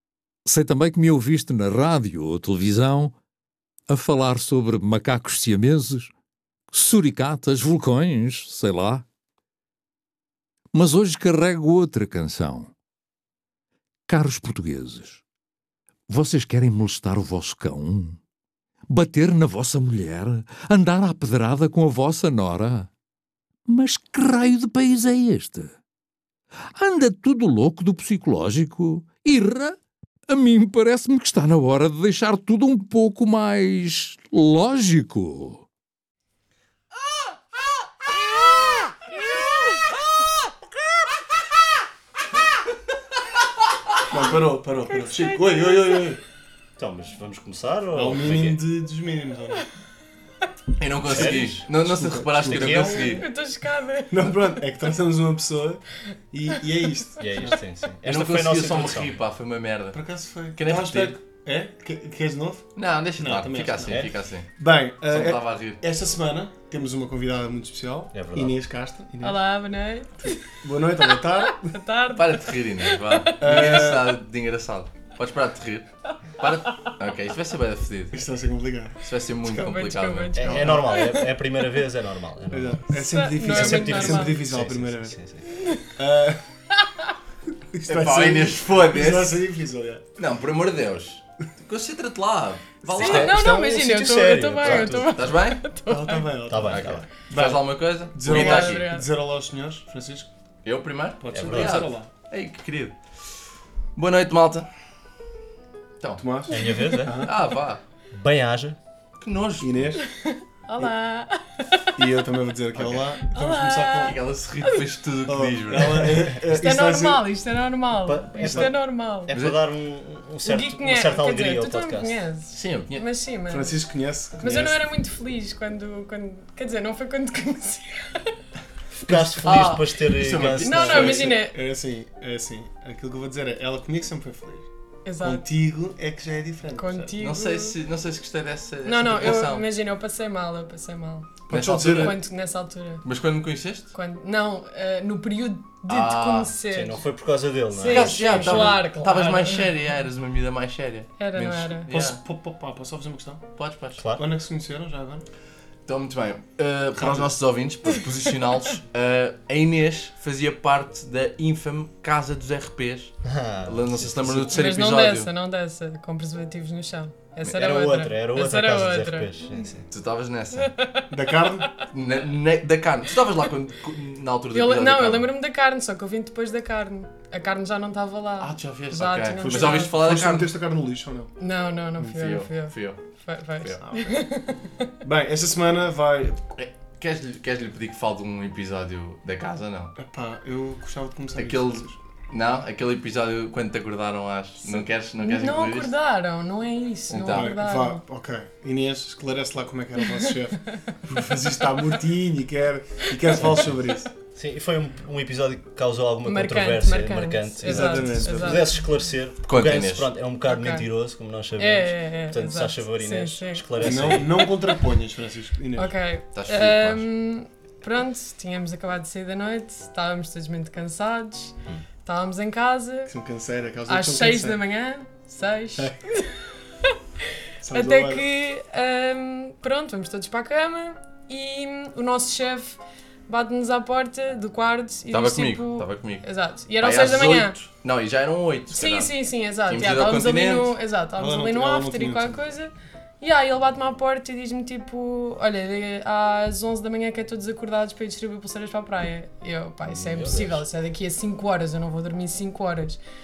Sei também que me ouviste na rádio ou televisão a falar sobre macacos siameses, suricatas, vulcões, sei lá. Mas hoje carrego outra canção. Caros portugueses, vocês querem molestar o vosso cão? Bater na vossa mulher? Andar à pedrada com a vossa nora? Mas que raio de país é este? Anda tudo louco do psicológico? Irra? A mim parece-me que está na hora de deixar tudo um pouco mais lógico. Não, parou, parou, é parou. Chico, oi, oi, oi, oi. Então, mas vamos começar? Há Ou um como é que é? mínimo de, dos mínimos, ou não? Eu não consegui. Sério? Não, não se reparaste que eu não consegui. Eu estou chocada. Não, pronto, é que trouxemos uma pessoa e, e é isto. E é isto, sim, sim. Eu não Esta foi consegui, eu a nossa só me introdução. ri, pá, foi uma merda. Por acaso foi. Querem Estava à espera repetir? que- É? Que- Queres de novo? Não, deixa Não, estar, também fica acho assim, que não. fica assim. Bem, Só me eh, estava a rir. esta semana temos uma convidada muito especial. É verdade. Inês Casta. Inês. Olá, boa noite. Boa noite, boa tarde. Boa tarde. Para de rir, Inês, vá. De engraçado, de engraçado. Podes parar de rir. Para de... Ok, isto vai ser bem fedido. Isto está a ser complicado. Isto vai ser muito Desculpa, complicado. desculpa, mesmo. É, é normal, é, é a primeira vez, é normal. É normal. Exato. É sempre Não é difícil. muito sempre, difícil, normal. sempre difícil à Sim, sim, primeira vez. sim, sim, sim. Eh, Isto vai Epá, ser- Inês, isto vai foda-se. ser difícil, já. Não, por amor de Deus. Concentra-te lá. Vá Sim, lá. é- não, isto é não, um imagina, eu sítio estou sério, bem, eu estou bem. Estás bem? Ela está bem, ela Tá está bem, tá Ok. bem. Faz alguma coisa? Dizer Ninguém está olá, aos- aqui. obrigado. dizer olá aos senhores, Francisco. Eu primeiro? Pode É ser. verdade. Dizer olá. Ei, que querido. Boa noite, malta. Então. Tomás. É a minha vez, é? Ah, vá. Bem haja. Que nojo. Inês. Olá. E eu também vou dizer aqui olá. Vamos começar com. Ela se ri depois de tudo o Olá. que diz, bro. Oh, Ela- eh, Isto vai é ser- normal, isto é normal. Pa- é Isto pa- é normal. É para dar um, um certo, Ninguém uma conhece, certa quer alegria dizer, ao tu também me podcast. conheces. Sim, eu conheço. Mas sim, mas. Francisco conhece. Mas eu não conhece. era muito feliz quando. quando quer dizer, não foi quando te conheci. Ficaste feliz Ah, depois de ter isso é uma- ganso Não, na- não, imagina. É assim, é assim. Aquilo que eu vou dizer é: ela comigo sempre foi feliz. Exato. Contigo é que já é diferente. percebes? Tá. Contigo. Não sei se, não sei se gostei dessa Não, não, eu, interpretação. imagina, eu passei mal, eu passei mal. Podes Nessa só dizer. Quando, nessa altura. Mas quando me conheceste? Quando, não, eh, no período de Ah, te Sim, conhecer. não foi por causa dele, não Sim. é? Sim. claro, claro. Estavas mais séria, já, eras uma miúda mais séria. Era, não Menos- era? Yeah. Posso, po- po- pá, posso só fazer uma questão? Podes, podes. Claro. Quando é que se conheceram já agora? Então, muito bem. Uh, para os nossos ouvintes, para posicioná-los, uh, a Inês fazia parte da ínfame Casa dos RPs. Ah, Não sei se lembram do terceiro Mas não episódio. dessa, não dessa, com preservativos no chão. Essa era, Era outra. outra, era outra Essa era casa dos outra. RPs. Sim, sim. Tu estavas nessa. Da carne? Na- na- da carne. Tu estavas lá quando, na altura do Eu le- episódio da não, eu carne. lembro-me da carne, só que eu vim depois da carne. A carne já não estava lá. Ah, tu já viste? Já ok. tínhamos Mas já falado. ouviste falar da é. um Foste carne? meteste a carne no lixo ou não? não, não, não fui eu, não fui Fui eu. Fui eu. Foi, foi. Fui eu. Bem, esta semana vai. Queres-lhe queres -lhe pedir que fale de um episódio da casa, não? Pá, eu gostava de começar Aquele- isto. Não? Aquele episódio quando te acordaram às... Não queres, não queres Não incluir isto? acordaram, não é isso, Então. não Bem, acordaram. vá, ok. Inês, esclarece lá como é que era o vosso chefe. Porque fazes isto está mortinho e quer, e quer que fales sobre isso. Sim, e foi um, um episódio que causou alguma Marcante, controvérsia marcante. marcante. Exato, Exatamente. Se exato. pudesse esclarecer, porque Conta, o ganso Inês. pronto, é um bocado Ok. mentiroso, como nós É, sabemos. é, é. Portanto, exato. Sasha favor, Inês, Sim, sim. esclarece Não, aí. não contraponhas, Francisco. Inês. Ok. Estás fedido, Ahm, pronto, tínhamos acabado de sair da noite, estávamos todos muito cansados, estávamos em casa, Que se me canseira, a causa às 6 da manhã, 6. Até um Até que. que, ahm, pronto, vamos todos para a cama e hum, o nosso chefe bate-nos à porta do quarto e Estava diz comigo, tipo... estava cocomigo. Exato, e eram Aí, 6 da às manhã. oito. Não, e já eram 8. Sim, sim, sim, exato. Tínhamos Já, ido ao estávamos ali no, continente. exato, estávamos Ela não- ali no ela não after e tinha qualquer coisa. E aí ele bate-me à porta e diz-me tipo: Olha, de- às 11 da manhã que é todos acordados para ir distribuir pulseiras para a praia. E eu, pá, isso é impossível, isso é daqui a 5 horas, eu não vou dormir 5 horas.